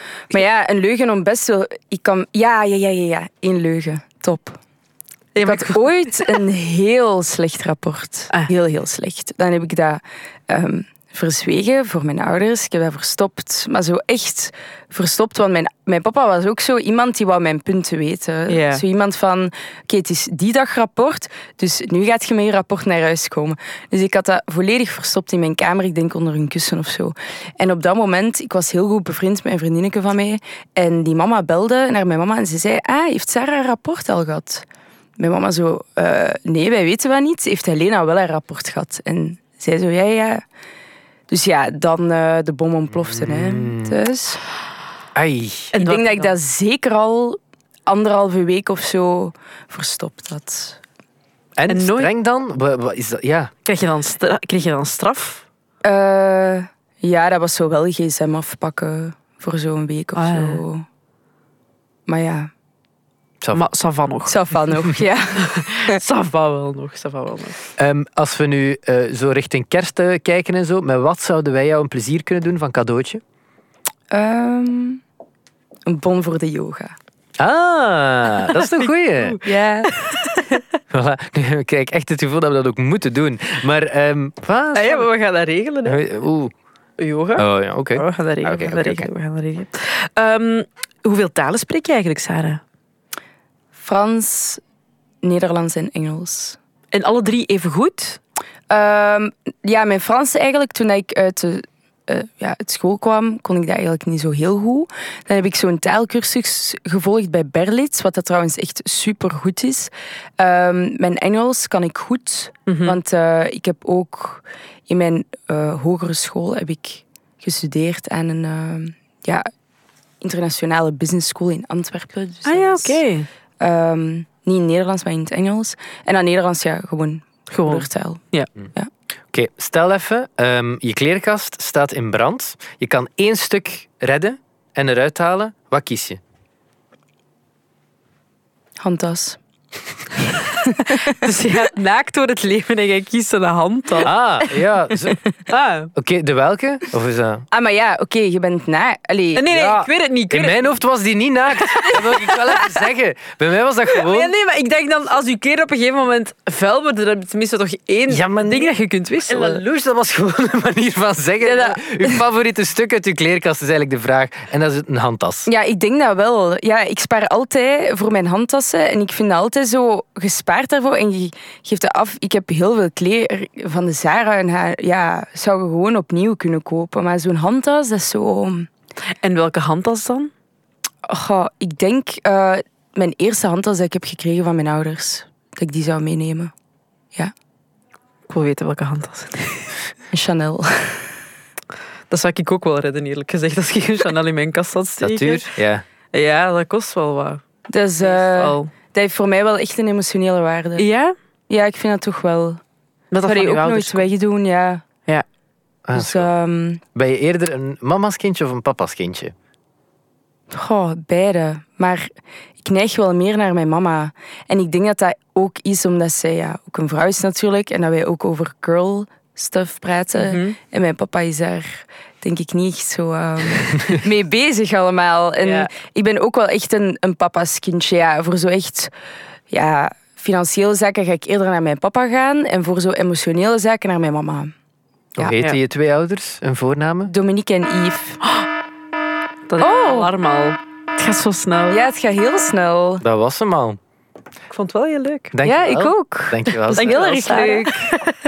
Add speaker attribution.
Speaker 1: Maar ja, een leugen om best wel. Ik kan. Ja, ja, ja, ja, ja. Eén leugen. Top.
Speaker 2: Nee,
Speaker 1: Ik
Speaker 2: maar
Speaker 1: had ooit een heel slecht rapport.
Speaker 2: Ah.
Speaker 1: Heel, heel slecht. Dan heb ik dat ehm, verzwegen voor mijn ouders. Ik heb dat verstopt. Maar zo echt verstopt. Want mijn, mijn papa was ook zo iemand die wou mijn punten weten.
Speaker 2: Ja.
Speaker 1: Eh, Zo iemand van, oké, het is die dag rapport. Dus nu gaat je met je rapport naar huis komen. Dus ik had dat volledig verstopt in mijn kamer. Ik denk onder een kussen of zo. En op dat moment, ik was heel goed bevriend met een vriendinnetje van mij. En die mama belde naar mijn mama en ze zei... Ah, heeft Sarah een rapport al gehad? Mijn mama zo, eh, nee, wij weten van niet. Heeft Helena wel een rapport gehad? En zij zo, ja, ja, ja. Dus ja, dan eh, de bom ontplofte hè, dus. thuis.
Speaker 3: Ai.
Speaker 2: En
Speaker 1: ik
Speaker 2: wat
Speaker 1: denk dat ik
Speaker 2: dan?
Speaker 1: dat zeker al anderhalve week of zo verstopt had.
Speaker 3: En,
Speaker 2: En nooit-
Speaker 3: streng dan? Wa- wa- is dat? Ja.
Speaker 2: Krijg je dan, stra- krijg je dan straf?
Speaker 1: Eh, ja, dat was zo wel gsm afpakken voor zo'n week of
Speaker 2: Ah, ja.
Speaker 1: zo. Maar ja,
Speaker 3: Of-
Speaker 2: Maar ça va nog.
Speaker 1: ça va nog, ja.
Speaker 2: Ça va wel nog. Ça va wel nog.
Speaker 3: Ehm, als we nu eh, zo richting kerst eh, kijken en zo, met wat zouden wij jou een plezier kunnen doen van cadeautje?
Speaker 1: Ehm, een bon voor de yoga.
Speaker 3: Ah, dat is een goeie.
Speaker 1: Ja,
Speaker 3: Voilà. Nu krijg ik echt het gevoel dat we dat ook moeten doen. Maar, ehm wat?
Speaker 2: Ah, ja, maar we gaan dat regelen. Hè.
Speaker 3: Oeh.
Speaker 2: Yoga.
Speaker 3: Oh ja, oké.
Speaker 2: Ja, we gaan dat regelen.
Speaker 3: Ah, Oké,
Speaker 2: we gaan dat
Speaker 3: oké,
Speaker 2: regelen, we gaan dat regelen. Ehm, Hoeveel talen spreek je eigenlijk, Sarah?
Speaker 1: Frans, Nederlands en Engels.
Speaker 2: En alle drie even goed?
Speaker 1: Ehm, ja, mijn Frans eigenlijk, toen ik uit de, eh, ja, uit school kwam, kon ik dat eigenlijk niet zo heel goed. Dan heb ik zo'n taalkursus gevolgd bij Berlitz, wat dat trouwens echt supergoed is. Ehm, mijn Engels kan ik goed, want eh, ik heb ook in mijn eh, hogere school heb ik gestudeerd aan een eh, ja, internationale business school in Antwerpen.
Speaker 2: Ah
Speaker 1: Dus dat was, ehm, niet in Nederlands, maar in het Engels. En aan Nederlands, ja, gewoon
Speaker 2: Gewoon.
Speaker 1: moedertaal.
Speaker 3: Oké, stel even, ehm, je klerenkast staat in brand. Je kan één stuk redden en eruit halen. Wat kies je?
Speaker 1: Handtas.
Speaker 2: Dus je gaat naakt door het leven en je kiest een handtas.
Speaker 3: Ah, ja. zo- Oké,
Speaker 2: Ah.
Speaker 3: de welke? Of is dat...
Speaker 1: Ah, maar ja, oké, je bent na. Allee,
Speaker 2: Eh, Nee, nee,
Speaker 3: Ja.
Speaker 2: ik weet het niet. Ik weet
Speaker 3: In
Speaker 2: het-
Speaker 3: mijn hoofd was die niet naakt. Dat wil ik wel even zeggen. Bij mij was dat
Speaker 2: Ja,
Speaker 3: gewoon...
Speaker 2: nee, maar ik denk dan, als je kleren op een gegeven moment vuil worden, dan heb je tenminste toch één
Speaker 3: Ja, maar
Speaker 2: ding
Speaker 3: nee.
Speaker 2: dat je kunt
Speaker 3: En
Speaker 2: wisselen.
Speaker 3: dat loes, dat was gewoon een manier van zeggen.
Speaker 2: Ja, dat-
Speaker 3: Uw favoriete stuk uit uw kleerkast is eigenlijk de vraag. En dat is een handtas.
Speaker 1: Ja, ik denk dat wel. Ja, ik spaar altijd voor mijn handtassen. En ik vind dat altijd zo gespaard daarvoor. En je geeft dat af. Ik heb heel veel kleren van de Zara. En haar, ja, zou je gewoon opnieuw kunnen kopen. Maar zo'n handtas, dat is zo... oh,
Speaker 2: En welke handtas dan?
Speaker 1: Goh, ik denk eh, mijn eerste handtas dat ik heb gekregen van mijn ouders. Dat ik die zou meenemen.
Speaker 2: Ik wil weten welke handtas.
Speaker 1: Een Chanel.
Speaker 2: Dat zou ik ook wel redden, eerlijk gezegd. Als ik een Chanel in mijn kast had steken.
Speaker 3: Dat duur? Ja.
Speaker 2: Ja, dat kost wel wat.
Speaker 1: Dus eh, dat heeft voor mij wel echt een emotionele waarde.
Speaker 2: Ja?
Speaker 1: Ja, ik vind dat toch wel.
Speaker 2: Maar
Speaker 1: Dat
Speaker 2: dat
Speaker 1: zou
Speaker 2: van
Speaker 1: je
Speaker 2: uw
Speaker 1: ook
Speaker 2: ouders
Speaker 1: nooit wegdoen, ja.
Speaker 3: Ah,
Speaker 1: dus... ehm,
Speaker 3: Ben je eerder een mama's kindje of een papa's kindje?
Speaker 1: Goh, beide. Maar ik neig wel meer naar mijn mama. En ik denk dat dat ook is omdat zij ja, ook een vrouw is natuurlijk. En dat wij ook over girl stuff praten.
Speaker 2: Mhm.
Speaker 1: En mijn papa is daar denk ik niet echt zo ehm, mee bezig allemaal. En
Speaker 2: Ja.
Speaker 1: ik ben ook wel echt een, een papa's kindje. Ja. Voor zo echt ja, financiële zaken ga ik eerder naar mijn papa gaan. En voor zo emotionele zaken naar mijn mama.
Speaker 3: Hoe
Speaker 1: Ja.
Speaker 3: heten
Speaker 2: Ja.
Speaker 3: je twee ouders? Een voornamen?
Speaker 1: Dominique en Yves.
Speaker 2: Dat is
Speaker 1: Oh.
Speaker 2: een alarm al. Het gaat zo snel.
Speaker 1: Ja, het gaat heel snel.
Speaker 3: Dat was hem al.
Speaker 2: Ik vond het wel heel leuk.
Speaker 3: Dank
Speaker 1: ja,
Speaker 3: je wel.
Speaker 1: ik ook.
Speaker 3: Dankjewel.
Speaker 1: Dat is
Speaker 3: Sarah.
Speaker 1: heel
Speaker 2: Dankjewel,
Speaker 1: erg
Speaker 2: Sarah.